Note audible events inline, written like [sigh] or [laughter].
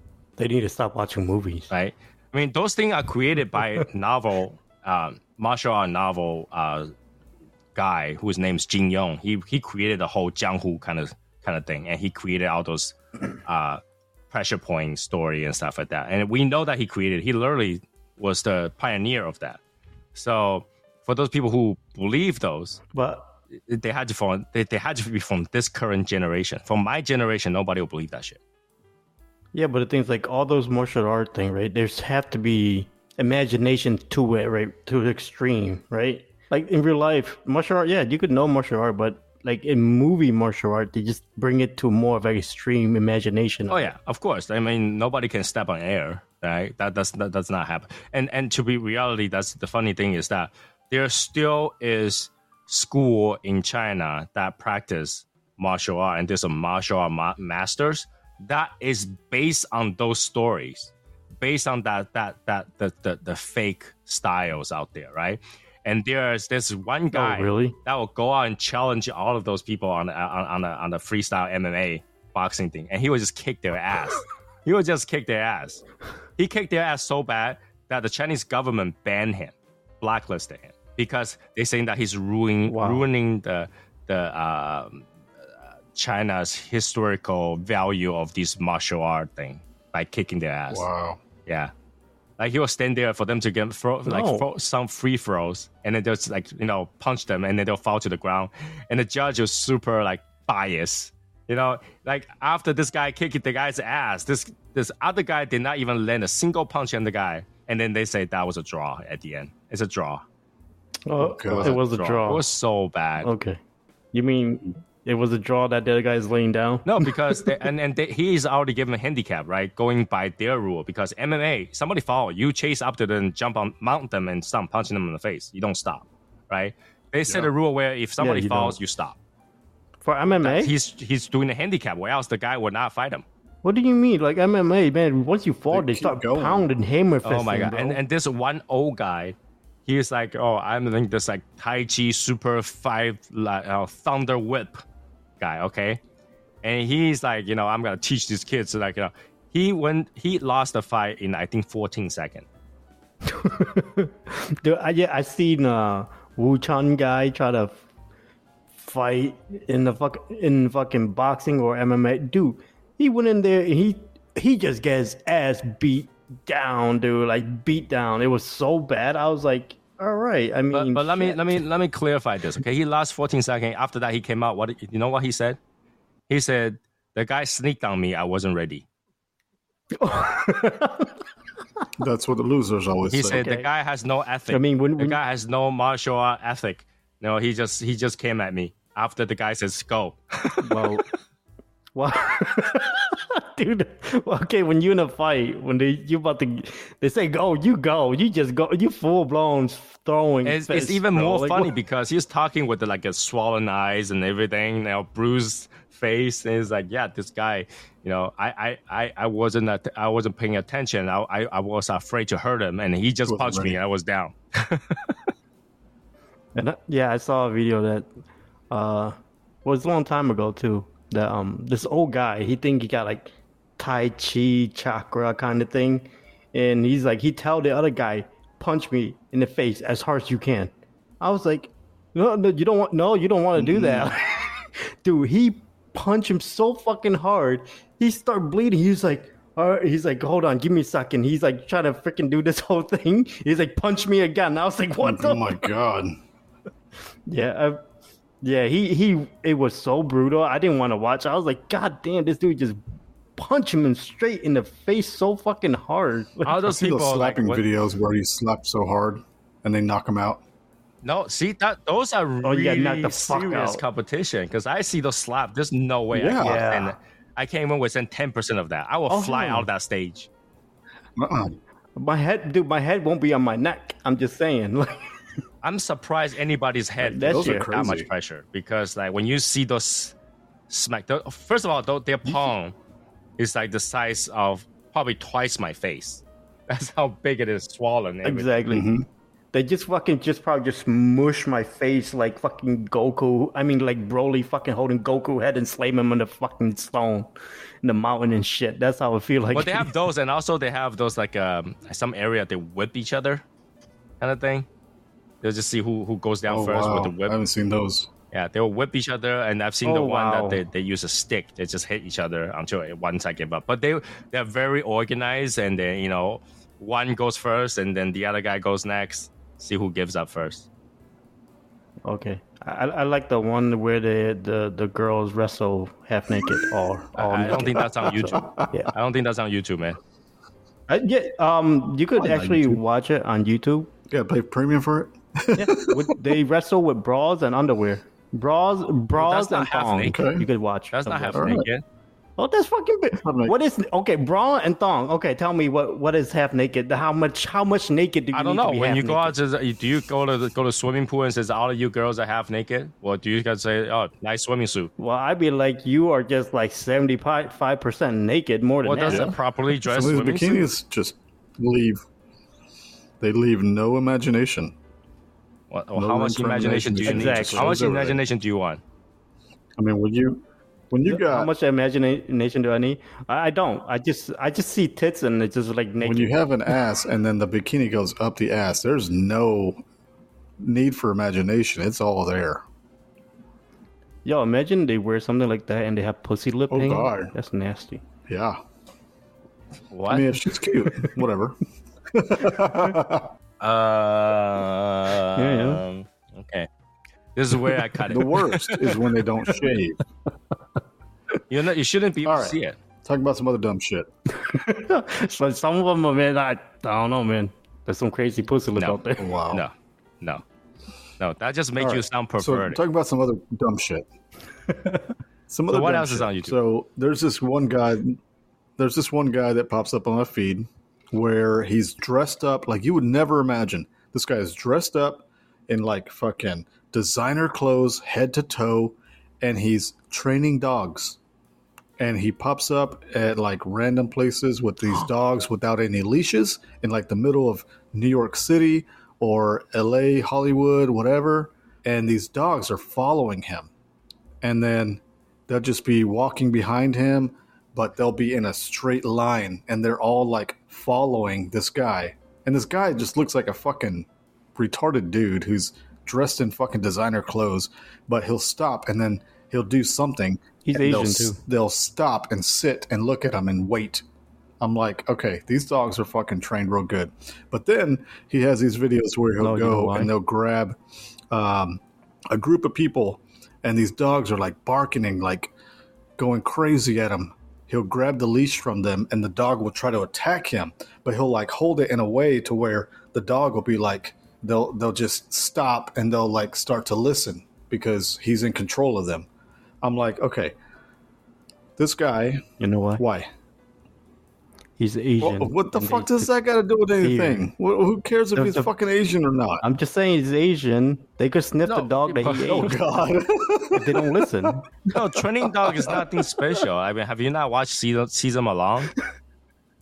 They need to stop watching movies, right? I mean, those things are created by [laughs] novel, um, martial art novel uh, guy whose name's Jin Yong. He he created the whole Jianghu kind of kind of thing, and he created all those uh, pressure point story and stuff like that. And we know that he created. He literally was the pioneer of that. So for those people who believe those, but they had to from they, they had to be from this current generation. From my generation, nobody will believe that shit. Yeah, but the things like all those martial art thing, right? There's have to be imagination to it, right? To the extreme, right? Like in real life, martial art, yeah, you could know martial art, but like in movie martial art, they just bring it to more of an extreme imagination. Oh yeah, of course. I mean, nobody can step on air, right? That does that does not happen. And and to be reality, that's the funny thing is that there still is school in China that practice martial art, and there's a martial art ma- masters that is based on those stories, based on that that that the the, the fake styles out there, right? And there's this one oh, guy oh, really? that will go out and challenge all of those people on on on a, on the freestyle MMA boxing thing, and he would just kick their ass. [laughs] he would just kick their ass. He kicked their ass so bad that the Chinese government banned him, blacklisted him because they're saying that he's ruining Wow. ruining the the um, uh, China's historical value of this martial art thing by kicking their ass. Wow. Yeah. Like he will stand there for them to get throw, like No. throw some free throws, and then just like you know punch them, and then they'll fall to the ground. And the judge was super like biased, you know. Like after this guy kicked the guy's ass, this this other guy did not even land a single punch on the guy, and then they say that was a draw at the end. It's a draw. Oh, oh God. it was a draw. It was so bad. Okay. You mean it was a draw that the other guy's laying down? No, [laughs] because they, and and they, he is already given a handicap, right? Going by their rule, because MMA, somebody fall, you chase up to them, jump on, mount them, and start punching them in the face. You don't stop, right? They set Yeah. a rule where if somebody you falls, don't. you stop. For MMA? He's he's doing a handicap, or else the guy would not fight him. What do you mean? Like MMA, man, once you fall, They they, start going. pounding hammer fisting, Oh my god! bro. And and this one old guy, he's like, oh, I'm like this like Tai Chi Super Five like uh, Thunder Whip guy, okay? And he's like, you know, I'm gonna teach these kids like, you know, he when he lost the fight in I think 14 seconds. [laughs] Dude, I, yeah, I seen uh, Wing Chun guy try to fight in the fuck in fucking boxing or MMA. Dude, he went in there and he he just gets ass beat down, dude. Like beat down. It was so bad. I was like, all right. I But, mean, but let me let me let me clarify this, okay? He lost 14 seconds. After that, he came out. What you know? What he said? He said the guy sneaked on me. I wasn't ready. [laughs] That's what the losers always say. He say. said the guy has no ethic. I mean, when, the guy has no martial art ethic. No, he just he just came at me after the guy says go. well, [laughs] well, [laughs] dude. Okay, when you're in a fight, when they you about to, they say go, you go, you just go, you full blown throwing. It's, it's even bro. more Like, funny what- because he's talking with like a swollen eyes and everything, you know, bruised face, and it's like, yeah, this guy, you know, I I I, I wasn't at, I wasn't paying attention. I, I I was afraid to hurt him, and he just punched me, and I was down. [laughs] And I- yeah, I saw a video that uh was a long time ago too. That um this old guy, he think he got like Tai Chi chakra kind of thing, and he's like he tell the other guy punch me in the face as hard as you can. I was like, no, no you don't want no, you don't want to do that, [laughs] dude. He punched him so fucking hard, he started bleeding. He's like. All right, he's like, hold on, give me a second. He's like trying to freaking do this [laughs] whole thing. He's like, punch me again. I was like, what the oh my god. [laughs] yeah, I, yeah. He he. It was so brutal. I didn't want to watch. I was like, God damn, this dude just punched him straight in the face so fucking hard. All I those see people those slapping what- videos where he slaps so hard and they knock him out. No, see that those are Oh, really yeah, knock the fuck serious out. competition because I see those slap. There's no way I Yeah. can Yeah. withstand. I can't even withstand ten percent of that. I will Oh, fly hell out of that stage. Uh-uh. my head, dude, my head won't be on my neck. I'm just saying. Like, [laughs] I'm surprised anybody's head That goes shit- that much pressure because like when you see those smack, tho- first of all, though, their palm is like the size of probably twice my face. [laughs] That's how big it is, swollen. everything. exactly. Mm-hmm. They just fucking just probably just mush my face like fucking Goku. I mean, like Broly fucking holding Goku head and slam him on the fucking stone in the mountain and shit. That's how I feel like. But they have [laughs] those, and also they have those like um some area they whip each other, kind of thing. They'll just see who who goes down Oh, first wow. with the whip. I haven't seen those. Yeah, they'll whip each other, and I've seen the one wow. that they, they use a stick. They just hit each other until one side give up. But they they're very organized, and then you know one goes first, and then the other guy goes next. See who gives up first. Okay, I, I like the one where the, the, the girls wrestle half naked or all I naked. don't think that's on [laughs] YouTube. Yeah. I don't think that's on YouTube, man. Uh, yeah, um, you could on actually watch it on YouTube. Yeah, pay premium for it. Yeah, with, they wrestle with bras and underwear. Bras, oh, bras not and thong. naked. You could watch. That's not half wrestling. Alright. naked. Oh, that's fucking big. What is okay? Bra and thong. Okay, tell me what what is half naked? How much how much naked do you I don't need know. to be When you go naked? out, to the- do you go to the, go to swimming pool and says all of you girls are half naked, or do you guys say, "Oh, nice swimming suit"? Well, I'd be like, you are just like seventy five percent naked, more than What does that. a properly dressed Some of swimming these suit? bikinis just leave. They leave no imagination. What, or No how much imagination do you need? imagination. How much imagination do you want? I mean, would you When you got How much imagination do I need? I, I don't. I just I just see tits and it's just like naked. when you have an ass and then the bikini goes up the ass, there's no need for imagination. It's all there. Yo, imagine they wear something like that and they have pussy lip Oh, hanging. God. That's nasty. Yeah. What? I mean, if she's cute, [laughs] whatever. [laughs] uh, Yeah, Okay. This is where I cut it. The worst is when they don't shave. You know, you shouldn't be able All to see it. Talk about some other dumb shit. [laughs] so some of them, man, I, I don't know, man. There's some crazy pussy lip No. out there. [laughs] Wow. No, no, no. That just makes All you right. sound So perverted. talk about some other dumb shit. [laughs] some other what dumb else is on YouTube? So there's this one guy. There's this one guy that pops up on my feed where he's dressed up like you would never imagine. This guy is dressed up in like fucking designer clothes, head to toe, and he's training dogs. And he pops up at like random places with these [gasps] dogs without any leashes in like the middle of New York City or LA, Hollywood, whatever. And these dogs are following him. And then they'll just be walking behind him, but they'll be in a straight line and they're all like following this guy. And this guy just looks like a fucking retarded dude who's dressed in fucking designer clothes, but he'll stop and then he'll do something. He's and they'll, Asian, too. They'll stop and sit and look at him and wait. I'm like, okay, these dogs are fucking trained real good. But then he has these videos where he'll No, go and they'll grab um, a group of people, and these dogs are like barking, like going crazy at him. He'll grab the leash from them, and the dog will try to attack him, but he'll like hold it in a way to where the dog will be like they'll they'll just stop and they'll like start to listen because he's in control of them. I'm like, okay, this guy, You know what? why? He's Asian. What, what the fuck does that got to do with anything? Wh- Who cares if The- he's the- fucking Asian or not? I'm just saying he's Asian. They could sniff the dog that he Oh ate God! [laughs] if they don't listen. [laughs] no, training dog is nothing special. I mean, have you not watched Cesar, Cesar Millan?